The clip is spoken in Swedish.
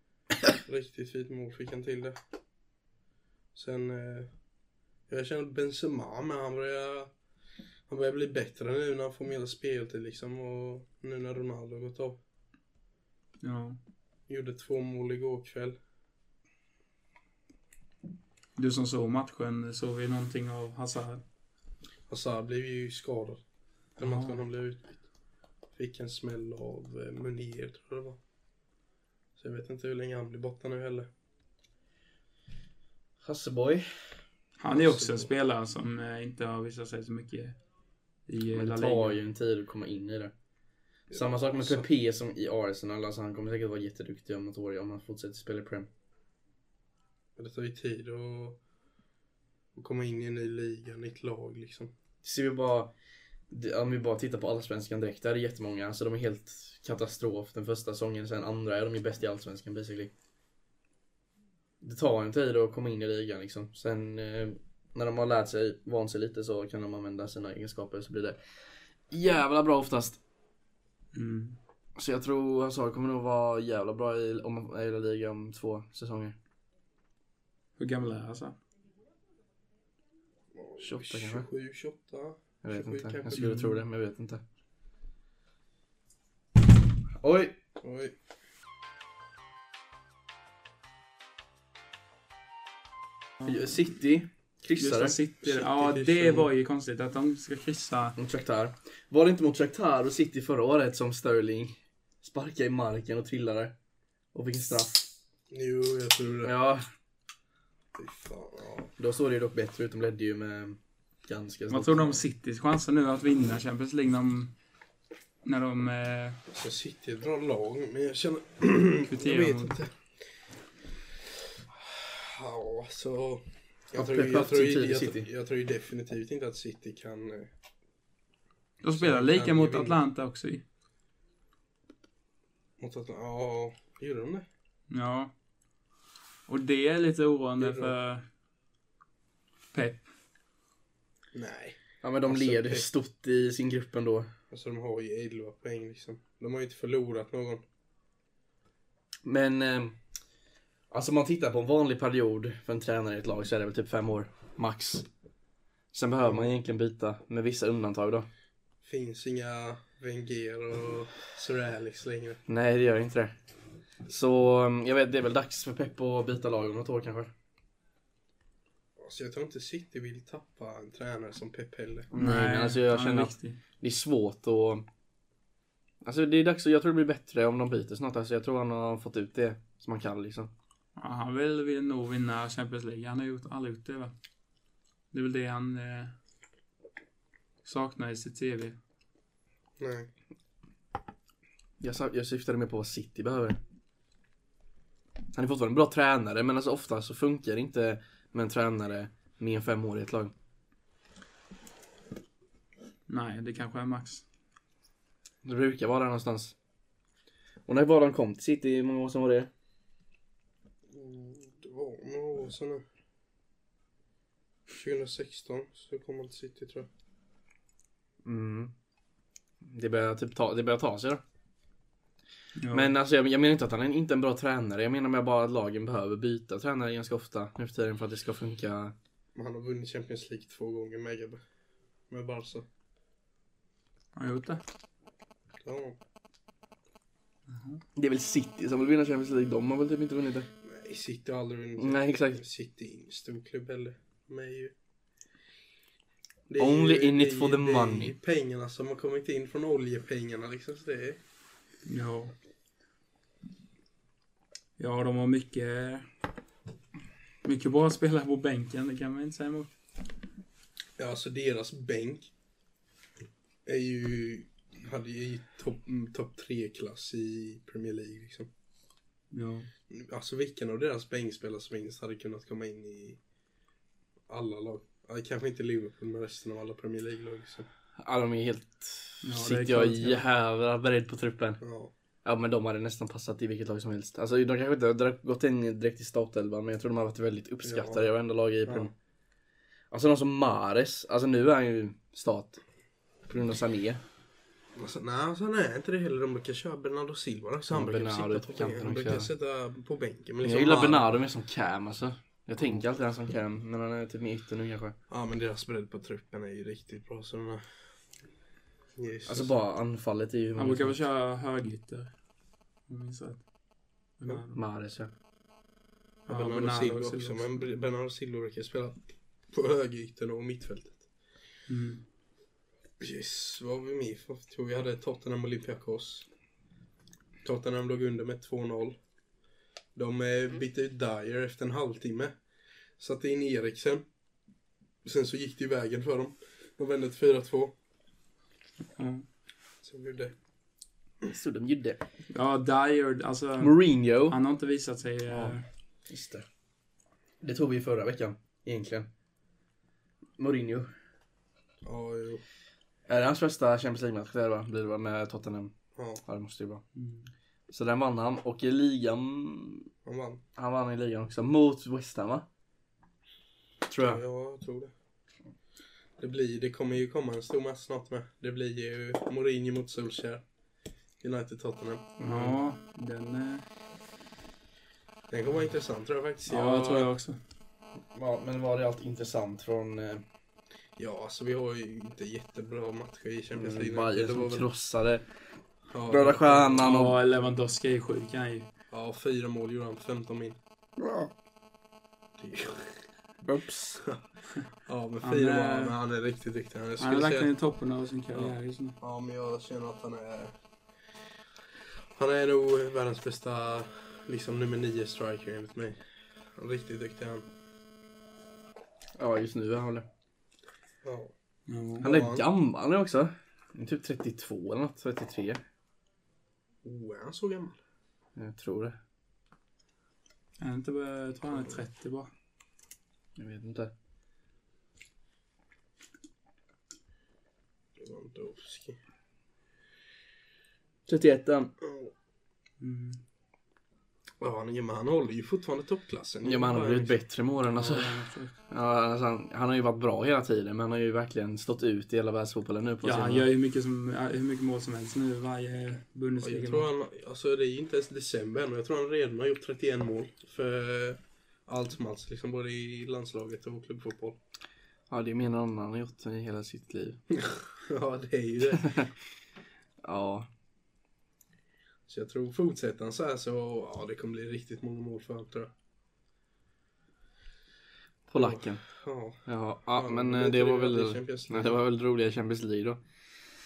riktigt fint mål fick han till det. Sen, eh, jag känner att Benzema med. Han börjar, han börjar bli bättre nu när han får mer speltid liksom. Och nu när Ronaldo har gått av. Ja. Gjorde två mål igår kväll. Du som såg matchen, såg vi någonting av Hazard? Hazard blev ju skadad. Den Ja. matchen han blev utbytt. Fick en smäll av eh, Munier tror jag det var. Så jag vet inte hur länge han blir borta nu heller. Hasseboy. Han är också Absolut. en spelare som eh, inte har visat sig så mycket i eh, Men La det tar Liga. ju en tid att komma in i det. Samma sak med så- Pepe som i Arsenal. Alltså han kommer säkert vara jätteduktig om något år om han fortsätter spela i Prem. Men det tar ju tid att, att komma in i en ny liga, nytt lag liksom. Det ser vi bara, det- om vi bara tittar på Allsvenskan direkt. Där är det jättemånga. Alltså de är helt katastrof den första säsongen. Sen andra är de ju bäst i Allsvenskan basically. Det tar en tid att komma in i ligan liksom. Sen eh, när de har lärt sig, vant sig lite så kan de använda sina egenskaper så blir det jävla bra oftast. Mm. Så jag tror Hazard kommer nog vara jävla bra i, om, i La Liga om två säsonger. Hur gammal är alltså? Hazard? 28 kanske? 27, 28. Jag vet 27 inte. Jag kanske. skulle tro det, men jag vet inte. Oj! Oj. City. Kryssade. Just City. Ja, det var ju konstigt att de ska kryssa. Mot Shakhtar. Var det inte mot Shakhtar och City förra året som Sterling sparkade i marken och trillade? Och fick en straff. Jo, jag tror det. Ja, Fy fan. Ja. då såg det ju dock bättre ut. De ledde ju med ganska Vad tror du om Citys chanser nu att vinna Champions League när de, när de eh, Alltså City är ett bra lag, men jag känner... jag kvitterar vet mot... inte. Ja, alltså... Ja, Jag tror, Pep jag, haft tror, sin tid i jag, City. jag, jag tror ju definitivt inte att City kan... eh, De spelar Så lika kan mot vi vinna. Atlanta också ju. Mot att, ja, gjorde de det? Ja. Och det är lite oroande Det är för Pep. Nej. Ja, men de Alltså, leder Pep- stort i sin grupp ändå. Alltså de har ju 11 poäng liksom. De har ju inte förlorat någon. Men eh, alltså om man tittar på en vanlig period för en tränare i ett lag så är det väl typ fem år max. Sen behöver man egentligen byta med vissa undantag då. Finns inga Wenger och Sir Alex längre. Nej, det gör inte det. Så eh, jag vet, det är väl dags för Pep att byta lag om något år kanske. Alltså jag tror inte City vill tappa en tränare som Pep heller. Nej, men alltså jag han är känner att viktig. det är svårt att... Alltså det är dags, jag tror det blir bättre om de byter snart. Alltså jag tror han har fått ut det som han kan liksom. Ja, han vill, vill nog vinna Champions League. Han har gjort, aldrig gjort det va? Det är väl det han eh, saknar i sitt CV. Nej. Jag, sa- jag syftade mer på vad City behöver. Han är fortfarande en bra tränare men alltså ofta så funkar det inte med en tränare med en femårig i ett lag. Nej, det kanske är max. Det brukar vara där någonstans. Och när var de kom till City, hur många år sedan var det? Mm, Det var några år sedan nu. 2016 så kom han till City tror jag. Mm. Det börjar typ ta, det börjar ta sig då. Ja. Men alltså jag, jag menar inte att han är inte en bra tränare. Jag menar mer bara att lagen behöver byta tränare ganska ofta nu för tiden för att det ska funka. Men han har vunnit Champions League två gånger med Gabbe. Med Barca. Har han gjort det? Ja. Det är väl City som vill vinna Champions League. De har väl typ inte vunnit det. Nej, City har aldrig vunnit. Nej exakt. City är ingen stor klubb heller. De är ju... Det är Only ju- in det it är ju- for the det är ju money. pengarna som har kommit in från oljepengarna liksom. Så det är... Ja. Ja, de har mycket... Mycket bra spelare på bänken, det kan man inte säga emot. Ja, alltså deras bänk är ju... Hade ju topp top tre klass i Premier League liksom. Ja. Alltså vilken av deras bänkspelare som finns hade kunnat komma in i alla lag. Ja, kanske inte Liverpool men resten av alla Premier League-lag liksom. Ja de är helt... Ja, det är City klart, har ja. jävla bredd på truppen. Ja. Ja men de hade nästan passat i vilket lag som helst. Alltså de kanske inte hade gått in direkt i startelvan men jag tror de har varit väldigt uppskattade i Ja. varenda lag i Ja. Premier. Alltså någon som Mares, alltså nu är han ju start. På grund av Sané. Alltså, nej, alltså, nej, inte det heller. De brukar köra Bernardo Silva. då, Så han Ja, brukar Bernardo sitta på, på kanten bänken. han också, brukar ja. sitta på bänken. Men liksom jag gillar Mar- Bernardo mer som cam alltså. Jag tänker alltid han som cam men han är typ mer ytter nu kanske. Ja, men deras bredd på truppen är ju riktigt bra. Så den här... Jesus. Alltså bara anfallet är ju... hur Han många brukar som- väl köra högytter. Om jag minns rätt. Ja, Mahrez, ja. Ja, Bernardo Silva också, men Ber- Bernardo Silva brukar spela på högerytan och mittfältet. Mm. Yes, vad har vi mer för tror Vi hade Tottenham och Olympiakos. Tottenham låg under med 2-0. De Mm. eh, bytte ut Dyer efter en halvtimme. Satte in Eriksen. Sen så gick det ju vägen för dem. De vände till 4-2. Så blev det. Så de gjorde. Ja, Dyer, alltså. Mourinho. Han har inte visat sig... eh, Just det. Det tog vi ju förra veckan, egentligen. Mourinho. Ja, jo. Är det hans första Champions League-match där va? Blir det va? Med Tottenham? Ja, Ja, det måste ju vara. Mm. Så den vann han och i ligan han vann. Han vann i ligan också, mot West Ham va? Tror Ja, jag. jag tror det. Det, blir, det kommer ju komma en stor match snart med. Det blir ju Mourinho mot Solskjaer. United Tottenham. Ja, den... eh, Den kommer vara intressant tror jag faktiskt. Ja, jag tror jag också. Ja, men var det allt intressant från eh, Ja, alltså vi har ju inte jättebra matcher i Champions League. Mm, Bayern Det var som väl- krossade ja, Röda Stjärnan och... Ja, Lewandowski är sjuk han är ju. Ja, fyra mål gjorde han på 15 min. Det är- Ups. Ja, men Han fyra är- mål. Men han är riktigt duktig. Han, jag Han har skulle lagt säga... ner toppen av sin karriär just nu. Ja, men jag känner att han är... Han är nog världens bästa liksom nummer nio striker enligt mig. Han är riktigt duktig han. Ja, just nu är han väl Ja. Ja. Han är gammal nu också. Han är typ 32 eller något, 33. Oh, är han så gammal? Jag tror det. Han är inte bara, jag tror han är 30 bara. Jag vet inte. Lewandowski. 31 än. Mm. Ja, han, är- men han håller ju fortfarande toppklassen. Ja, men han har blivit bättre med åren alltså. Ja, han är sjuk. Ja, alltså han, han har ju varit bra hela tiden men han har ju verkligen stått ut i hela världsfotbollen nu på Ja, han senare. gör ju mycket som, hur mycket mål som helst nu varje Ja, Jag Bundesliga. tror han, alltså det är ju inte ens december än och jag tror han redan har gjort 31 mål för allt som allt, liksom både i landslaget och klubbfotboll. Ja, det är mer än någon annan har gjort i hela sitt liv. Ja, det är ju det. Ja, Så jag tror fortsätter han så här så, ja det kommer bli riktigt många mål för honom tror jag. polacken. Ja, Ja, Ja, ja men men det eh, det tror var jag att det är väl Champions nej, League. det var väl roliga Champions League då.